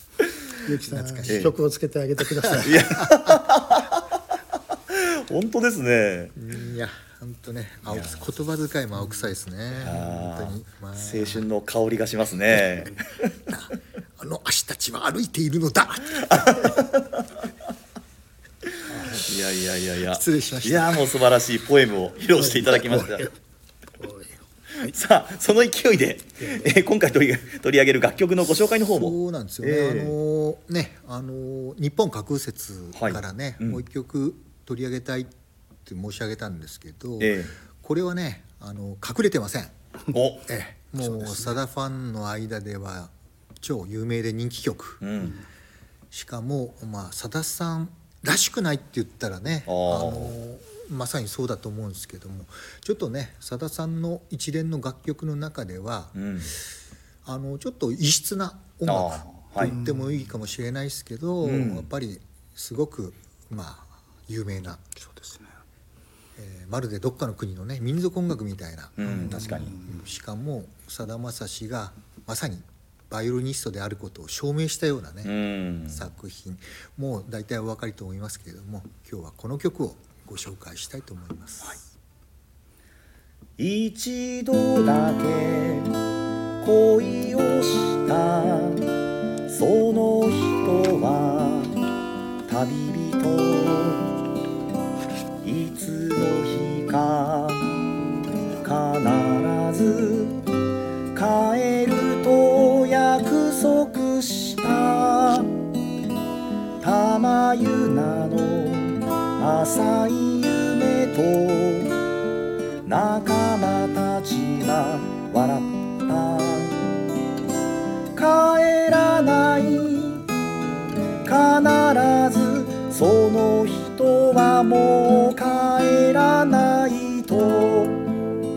ゆきさん懐かしい。曲をつけてあげてください。本当ですね。いや本当ね。青く言葉遣いも青臭いですね。あ本当に、まあ、青春の香りがしますね。あの足たちは歩いているのだいやいやいやいや。失礼しました。いやもう素晴らしいポエムを披露していただきました。さあその勢いで、えー今回取り取り上げる楽曲のご紹介の方も。そうなんですよね、ええあのねあの日本架空説からね、はい。うん。もう一曲取り上げたいって申し上げたんですけど、ええ。これはねあの隠れてません、お。ええ、もうさだファンの間では超有名で人気曲、うん。しかもまあさださんらしくないって言ったらねあのまさにそうだと思うんですけどもちょっとねさださんの一連の楽曲の中では、うん。あのちょっと異質な音あ楽と言ってもいいかもしれないですけど、うん。やっぱりすごくまあ有名な、そうですね。えーまるでどっかの国のね民族音楽みたいな、うん確かに。しかもさだまさしがまさにバイオリニストであることを証明したようなね、うん。作品。もう大体お分かりと思いますけれども今日はこの曲をご紹介したいと思います。一度だけ恋をした。その人は旅人。いつの日か必ず浅い夢と仲間たちは笑った。帰らない。必ずその人はもう